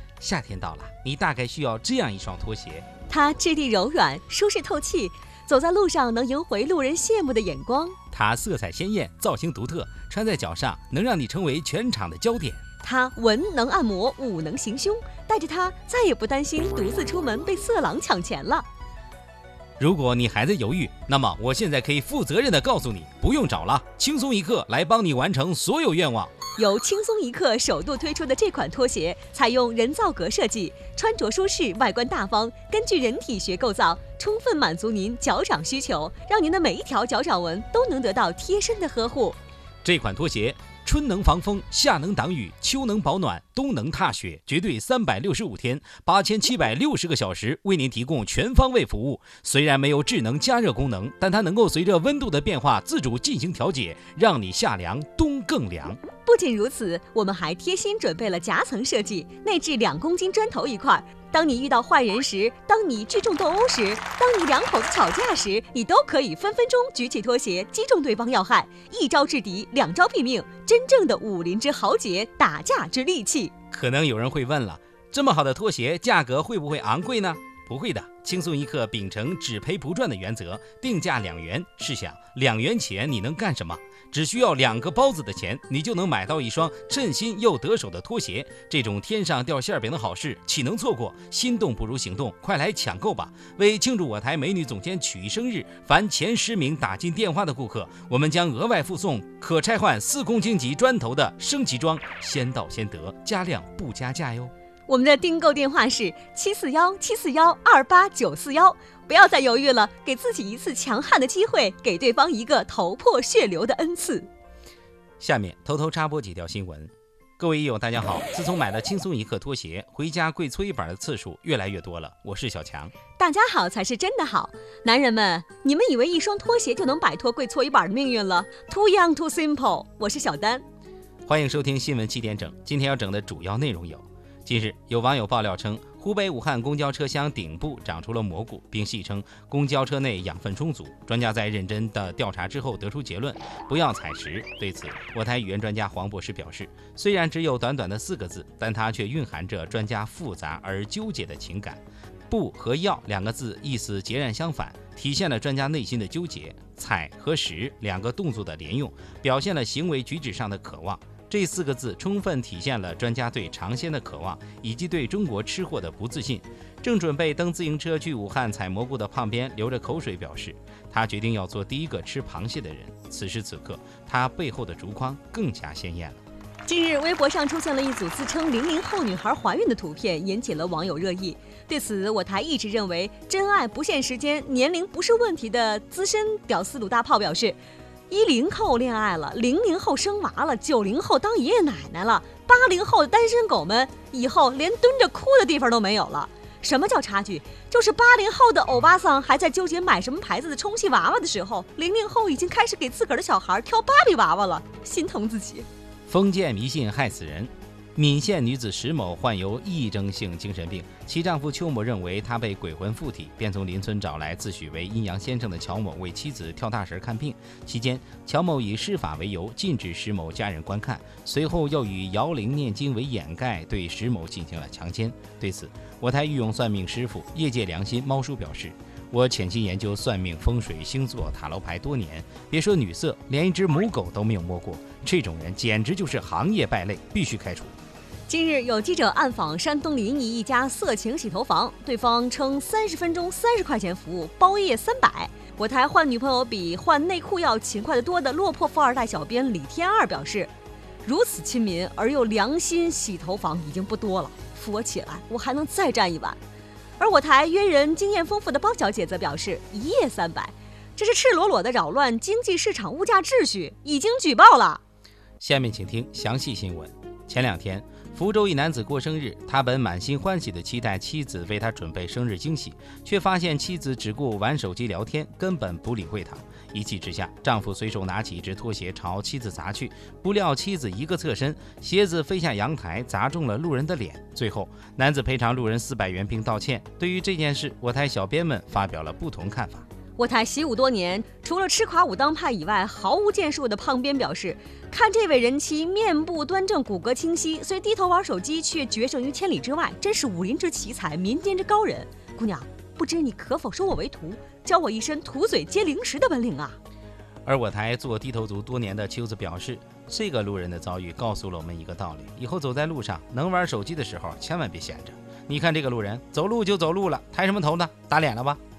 夏天到了，你大概需要这样一双拖鞋，它质地柔软，舒适透气，走在路上能赢回路人羡慕的眼光。它色彩鲜艳，造型独特，穿在脚上能让你成为全场的焦点。它文能按摩，武能行凶，带着它再也不担心独自出门被色狼抢钱了。如果你还在犹豫，那么我现在可以负责任的告诉你，不用找了，轻松一刻来帮你完成所有愿望。由轻松一刻首度推出的这款拖鞋，采用人造革设计，穿着舒适，外观大方，根据人体学构造，充分满足您脚掌需求，让您的每一条脚掌纹都能得到贴身的呵护。这款拖鞋。春能防风，夏能挡雨，秋能保暖，冬能踏雪，绝对三百六十五天，八千七百六十个小时为您提供全方位服务。虽然没有智能加热功能，但它能够随着温度的变化自主进行调节，让你夏凉冬更凉。不仅如此，我们还贴心准备了夹层设计，内置两公斤砖头一块。当你遇到坏人时，当你聚众斗殴时，当你两口子吵架时，你都可以分分钟举起拖鞋击中对方要害，一招制敌，两招毙命，真正的武林之豪杰，打架之利器。可能有人会问了，这么好的拖鞋，价格会不会昂贵呢？不会的，轻松一刻秉承只赔不赚的原则，定价两元。试想，两元钱你能干什么？只需要两个包子的钱，你就能买到一双称心又得手的拖鞋。这种天上掉馅儿饼的好事，岂能错过？心动不如行动，快来抢购吧！为庆祝我台美女总监曲艺生日，凡前十名打进电话的顾客，我们将额外附送可拆换四公斤级砖头的升级装，先到先得，加量不加价哟。我们的订购电话是七四幺七四幺二八九四幺，不要再犹豫了，给自己一次强悍的机会，给对方一个头破血流的恩赐。下面偷偷插播几条新闻。各位益友，大家好！自从买了轻松一刻拖鞋，回家跪搓衣板的次数越来越多了。我是小强。大家好才是真的好，男人们，你们以为一双拖鞋就能摆脱跪搓衣板的命运了？Too young, too simple。我是小丹，欢迎收听新闻七点整。今天要整的主要内容有。近日，有网友爆料称，湖北武汉公交车厢顶部长出了蘑菇，并戏称公交车内养分充足。专家在认真的调查之后得出结论：不要采食。对此，我台语言专家黄博士表示，虽然只有短短的四个字，但它却蕴含着专家复杂而纠结的情感。不和要两个字意思截然相反，体现了专家内心的纠结。采和食两个动作的连用，表现了行为举止上的渴望。这四个字充分体现了专家对尝鲜的渴望，以及对中国吃货的不自信。正准备蹬自行车去武汉采蘑菇的胖边流着口水表示，他决定要做第一个吃螃蟹的人。此时此刻，他背后的竹筐更加鲜艳了。近日，微博上出现了一组自称零零后女孩怀孕的图片，引起了网友热议。对此，我台一直认为真爱不限时间、年龄不是问题的资深屌丝鲁大炮表示。一零后恋爱了，零零后生娃了，九零后当爷爷奶奶了，八零后的单身狗们以后连蹲着哭的地方都没有了。什么叫差距？就是八零后的欧巴桑还在纠结买什么牌子的充气娃娃的时候，零零后已经开始给自个儿的小孩挑芭比娃娃了，心疼自己。封建迷信害死人。闽县女子石某患有癔症性精神病，其丈夫邱某认为她被鬼魂附体，便从邻村找来自诩为阴阳先生的乔某为妻子跳大神看病。期间，乔某以施法为由禁止石某家人观看，随后又以摇铃念经为掩盖，对石某进行了强奸。对此，我台御用算命师傅、业界良心猫叔表示：“我潜心研究算命、风水、星座、塔罗牌多年，别说女色，连一只母狗都没有摸过。这种人简直就是行业败类，必须开除。”近日，有记者暗访山东临沂一家色情洗头房，对方称三十分钟三十块钱服务，包夜三百。我台换女朋友比换内裤要勤快得多的落魄富二代小编李天二表示，如此亲民而又良心洗头房已经不多了，扶我起来，我还能再站一晚。而我台约人经验丰富的包小姐则表示，一夜三百，这是赤裸裸的扰乱经济市场物价秩序，已经举报了。下面请听详细新闻。前两天。福州一男子过生日，他本满心欢喜地期待妻子为他准备生日惊喜，却发现妻子只顾玩手机聊天，根本不理会他。一气之下，丈夫随手拿起一只拖鞋朝妻子砸去，不料妻子一个侧身，鞋子飞下阳台，砸中了路人的脸。最后，男子赔偿路人四百元并道歉。对于这件事，我台小编们发表了不同看法。我台习武多年，除了吃垮武当派以外，毫无建树的胖编表示：“看这位人妻面部端正，骨骼清晰，虽低头玩手机，却决胜于千里之外，真是武林之奇才，民间之高人。姑娘，不知你可否收我为徒，教我一身吐嘴接零食的本领啊？”而我台做低头族多年的秋子表示：“这个路人的遭遇告诉了我们一个道理，以后走在路上，能玩手机的时候，千万别闲着。你看这个路人，走路就走路了，抬什么头呢？打脸了吧？”